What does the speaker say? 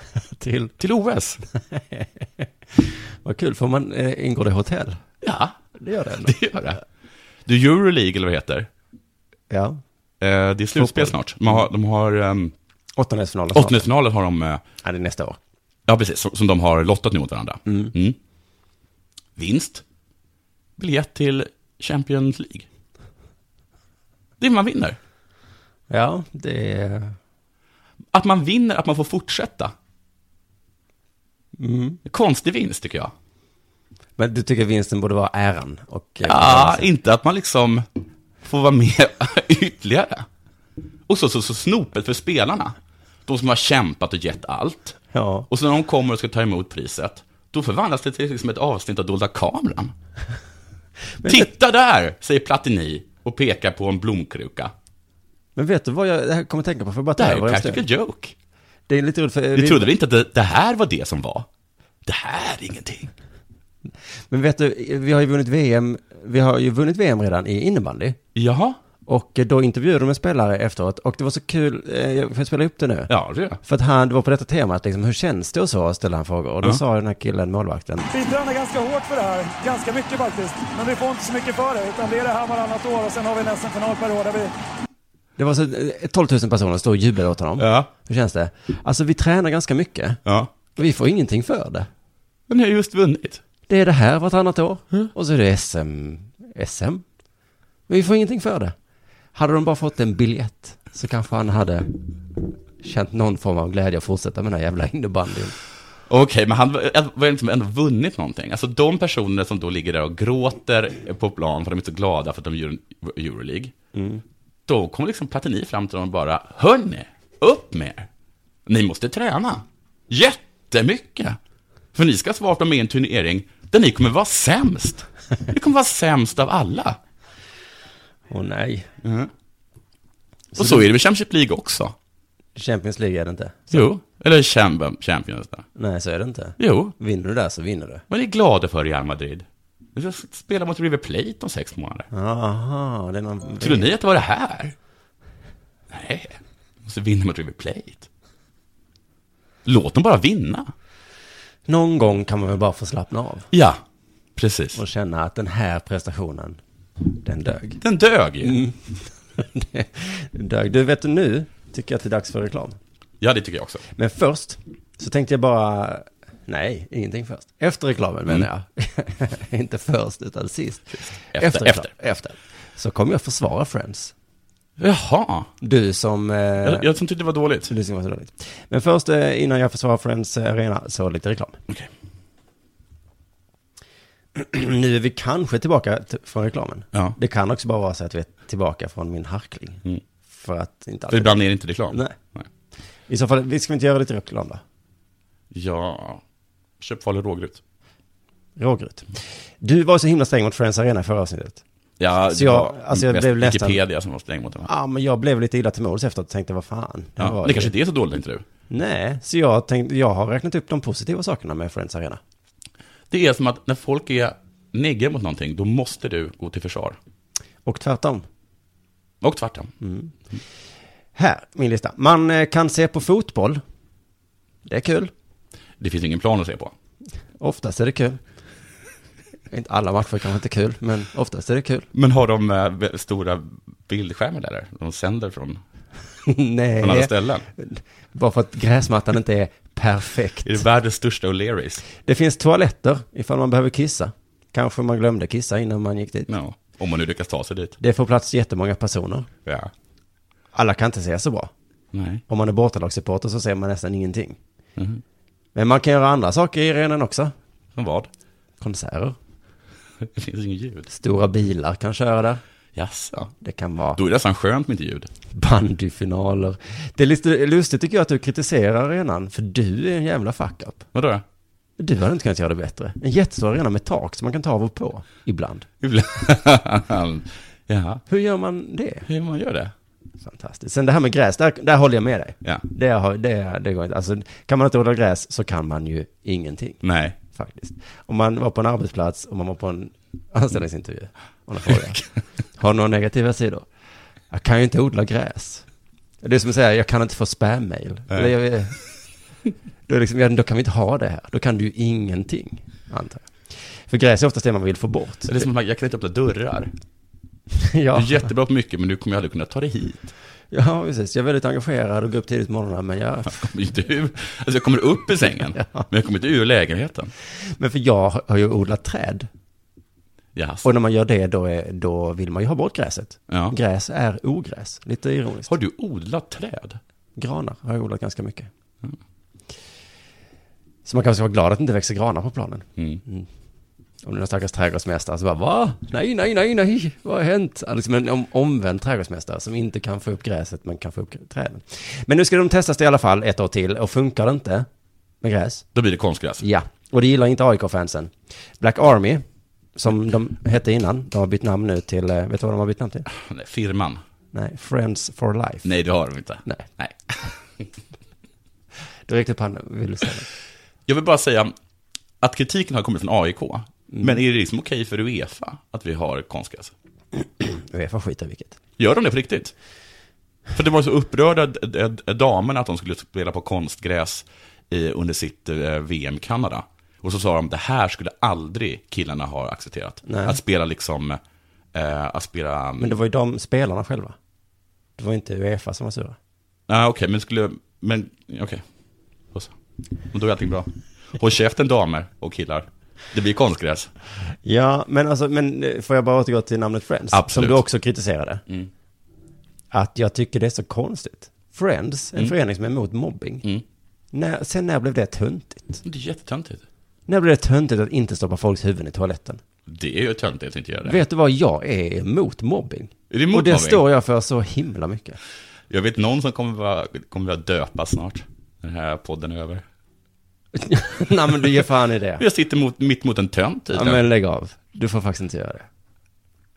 till? Till OS. Vad kul, får man eh, ingå det i hotell? Ja, det gör det ändå. Det gör det. Du, Euroleague eller vad det heter? Ja. Eh, det är slutspel snart. De har... De har ehm, Åttondelsfinalen snart. Åttondelsfinalen har de... Eh, ja, det är nästa år. Ja, precis. Som, som de har lottat nu mot varandra. Mm. Vinst. Biljett till Champions League. Det är man vinner. Ja, det är... Att man vinner, att man får fortsätta. Mm. Konstig vinst, tycker jag. Men du tycker vinsten borde vara äran? Och, eh, Ja, inte att man liksom får vara med ytterligare. Och så, så, så snopet för spelarna. De som har kämpat och gett allt. Ja. Och så när de kommer och ska ta emot priset, då förvandlas det till liksom ett avsnitt av Dolda kameran. Titta där, säger Platini och pekar på en blomkruka. Men vet du vad jag det här kommer att tänka på? För bara Det här är över ju en practical stund. joke. Det är lite roligt för... Vi trodde väl inte att det, det här var det som var. Det här är ingenting. Men vet du, vi har ju vunnit VM, vi har ju vunnit VM redan i innebandy. Jaha. Och eh, då intervjuade de en spelare efteråt och det var så kul, eh, jag får spela upp det nu? Ja, det gör jag. För att han, det var på detta temat liksom, hur känns det och så, ställde han frågor. Och då Ja. sa den här killen, målvakten, Vi tränar ganska hårt för det här, ganska mycket faktiskt. Men vi får inte så mycket för det, utan det är det här varannat år och sen har vi en SM-final per år där vi Det var så, eh, 12 000 personer står och jublar åt honom. Ja. Hur känns det? Alltså vi tränar ganska mycket. Ja. Och vi får ingenting för det. Men ni har just vunnit. Det är det här vartannat år. Och så är det SM. SM? Men vi får ingenting för det. Hade de bara fått en biljett så kanske han hade känt någon form av glädje att fortsätta med den här jävla innebandyn. Okej, men han var- var liksom ändå vunnit någonting. Alltså de personer som då ligger där och gråter på plan för att de är så glada för att de gör en Euroleague. Då kommer liksom Platini fram till dem och bara, hörni, upp med er. Ni måste träna. Jättemycket. För ni ska svarta med i en turnering där ni kommer vara sämst. Ni kommer vara sämst av alla. Åh nej. Och så är det med Champions League också. Champions League är det inte. Jo, eller Champions, Champions där. Nej, så är det inte. Jo. Vinner du där så vinner du. Vad är ni glada för i Real Madrid? Ni ska spela mot River Plate om sex månader. Aha, det är någon... Trodde ni att det var det här? Nej, måste vinna mot River Plate. Låt dem bara vinna. Någon gång kan man väl bara få slappna av. Ja, precis. Och känna att den här prestationen, den dög. Den dög ju. Den dög. Du, vet du nu tycker jag att det är dags för reklam. Ja, det tycker jag också. Men först så tänkte jag bara, nej, ingenting först. Efter reklamen menar jag. Inte först, utan sist. Efter, reklam- efter. efter. Så kommer jag försvara Friends. Jaha. Du som... Eh, Jag, jag som tyckte det var dåligt. Du som var så dåligt. Men först, eh, innan jag försvarar Friends eh, Arena, så lite reklam. Okej. nu är vi kanske tillbaka t- från reklamen. Ja. Det kan också bara vara så att vi är tillbaka från min harkling. Mm. För att inte För alltid... ibland är det inte reklam. Nej. I så fall, vi ska vi inte göra lite reklam då? Ja, köp farlig rågryt. Rågryt. Du var ju så himla sträng mot Friends Arena i förra avsnittet. Ja, så jag, alltså jag mest blev nästan... Wikipedia som var sträng mot honom. Ja, men jag blev lite illa till mods efteråt och tänkte, vad fan. Ja, var det kanske inte är så dåligt, inte du? Nej, så jag tänkte, jag har räknat upp de positiva sakerna med Friends Arena. Det är som att när folk är negga mot någonting, då måste du gå till försvar. Och tvärtom. Och tvärtom. Här, min lista. Man eh, kan se på fotboll. Det är kul. Det finns ingen plan att se på. Oftast är det kul. Inte alla matcher kanske inte är kul, men oftast är det kul. Men har de eh, stora bildskärmar där? De sänder från, Nej. från alla ställen? Bara för att gräsmattan inte är perfekt. Är det världens största O'Learys? Det finns toaletter ifall man behöver kissa. Kanske man glömde kissa innan man gick dit. Ja, om man nu lyckas ta sig dit. Det får plats jättemånga personer. Ja. Alla kan inte se så bra. Nej. Om man är bortalagssupporter så ser man nästan ingenting. Mhm. Men man kan göra andra saker i arenan också. Som vad? Konserter. Det finns inget ljud. Stora bilar kan köra där. Jaså? Det kan vara Då är det nästan skönt med inte ljud. bandyfinaler. Det är lite lustigt tycker jag att du kritiserar arenan, för du är en jävla fuck-up. Vadå? Du hade inte kunnat göra det bättre. En jättestor arena med tak som man kan ta av och på, ibland. Ibland. Jaha. Hur gör man det? Hur man gör det? Fantastiskt. Sen det här med gräs, där, där håller jag med dig. Ja. Det, har, det, det går inte. Alltså, kan man inte odla gräs så kan man ju ingenting. Nej. Faktiskt. Om man var på en arbetsplats och man var på en anställningsintervju. Och någon frågar, har du några negativa sidor? Jag kan ju inte odla gräs. Det är som att säga, jag kan inte få spam-mail. Nej. Eller jag- Då, är det liksom, ja, då kan vi inte ha det här. Då kan du ju ingenting, antar jag. För gräs är oftast det man vill få bort. Det är som att man- jag kan inte öppna dörrar. Ja. Du är jättebra på mycket, men nu kommer jag aldrig kunna ta dig hit. Ja, precis. Jag är väldigt engagerad och går upp tidigt på morgnarna, men jag... Men Du, alltså jag kommer upp i sängen, men jag kommer inte ur lägenheten. Men för jag har ju odlat träd. Jaså. Och när man gör det, då, är, då vill man ju ha bort gräset. Ja. Gräs är ogräs, lite ironiskt. Har du odlat träd? Granar har jag odlat ganska mycket. Mm. Så man kanske ska vara glad att det inte växer granar på planen. Mm. Om det är någon stackars trädgårdsmästare så bara va? Nej, nej, nej, nej, vad har hänt? Ja, Liksom en om, omvänd trädgårdsmästare som inte kan få upp gräset men kan få upp träden. Men nu ska de testas det i alla fall ett år till och funkar det inte med gräs, Då blir det konstgräs. Ja, och det gillar inte AIK-fansen. Black Army, som de hette innan, de har bytt namn nu till, eh, vet du vad de har bytt namn till? Nej, firman? Nej, Friends for Life. Nej, det har de inte. Nej. Nej. Du räckte upp handen, vill du säga det? Jag vill bara säga att kritiken har kommit från AIK. Mm. Men är det liksom okej för Uefa att vi har konstgräs? Uefa skiter i vilket. Gör de det på riktigt? För det var så upprörda d- d- damerna att de skulle spela på konstgräs i, under sitt eh, VM Kanada. Och så sa de, det här skulle aldrig killarna ha accepterat. Nej. Att spela liksom, eh, att spela... Men det var ju de spelarna själva. Det var inte Uefa som var sura. Nej, Ah, okej, men skulle... Men, okej. Då så. Men då är allting bra. Håll käften damer och killar. Det blir konstgräs. Ja, men alltså, men eh, får jag bara återgå till namnet Friends? Absolut. Som du också kritiserade. Mm. Att jag tycker det är så konstigt. Friends, en Mm. förening som är emot mobbing. Mm. När, sen när blev det töntigt? Det är jättetöntigt. När blev det töntigt att inte stoppa folks huvuden i toaletten? Det är ju töntigt att inte göra det. Vet du vad, jag är emot mobbing. Är du emot Och det mobbing? står jag för så himla mycket. Jag vet någon som kommer vara, kommer vara döpa snart. Den här podden är över. Nej men du ger fan i det. Jag sitter mot, mitt mot en tönt. typ. Ja, men lägg av. Du får faktiskt inte göra det.